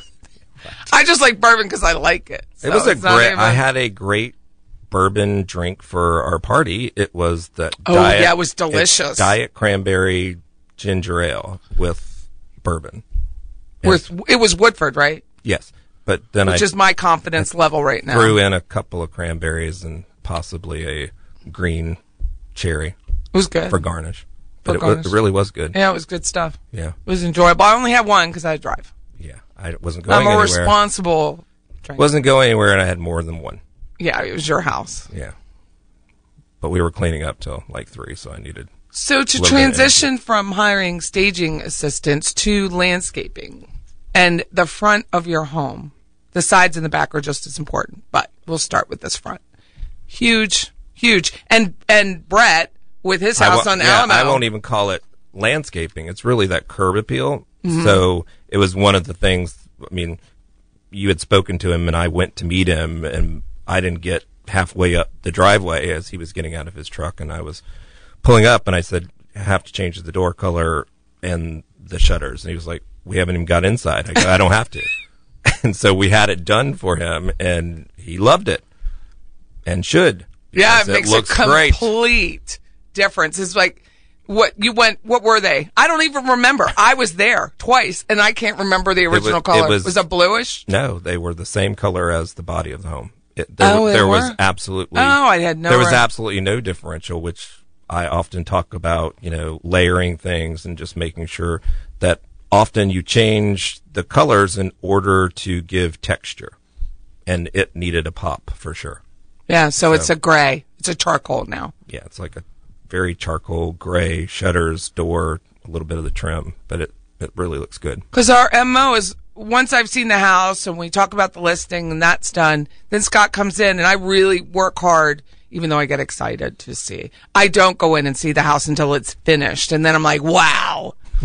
I just like bourbon because I like it. it So was a it's not great. even- I had a great bourbon drink for our party. It was that. Oh, diet, yeah, it was it's delicious. diet cranberry ginger ale with bourbon. With, it was Woodford, right? Yes, but then I Which is my confidence level right now. threw in a couple of cranberries and possibly a green cherry It was good. for garnish. But it, garnish. Was, it really was good. yeah, it was good stuff. Yeah. It was enjoyable. I only had one because I drive. Yeah. I wasn't going I'm a anywhere. responsible drinker. wasn't going anywhere, and I had more than one. yeah, it was your house. Yeah. But we were cleaning up till like three, so I needed. So to Little bit of transition from hiring staging assistants to landscaping and the front of your home, the sides and the back are just as important, but we'll start with this front. Huge, huge. And, and Brett with his I house wa- on yeah, Alamo. I won't even call it landscaping. It's really that curb appeal. Mm-hmm. So it was one of the things. I mean, you had spoken to him, and I went to meet him, and I didn't get halfway up the driveway as he was getting out of his truck, and I was pulling up, and I said, "I have to change the door color and the shutters," and he was like, "We haven't even got inside. I, go, I don't have to." And so we had it done for him, and he loved it, and should. Yeah, it because makes looks a great. complete difference. It's like what you went. What were they? I don't even remember. I was there twice, and I can't remember the was- original it color. was- was a bluish. No, they were the same color as the body of the home. It, there Oh, they there were? was absolutely Oh, I had no There was re- absolutely no differential, which I often talk about. You know, layering things and just making sure that often you change the colors in order to give texture, and it needed a pop for sure. Yeah, so it's a gray. It's a charcoal now. Yeah, it's like a very charcoal gray shutters, door, a little bit of the trim, but it it really looks good. Because our MO is once I've seen the house and we talk about the listing and that's done, then Scott comes in and I really work hard, even though I get excited to see. I don't go in and see the house until it's finished. And then I'm like, wow.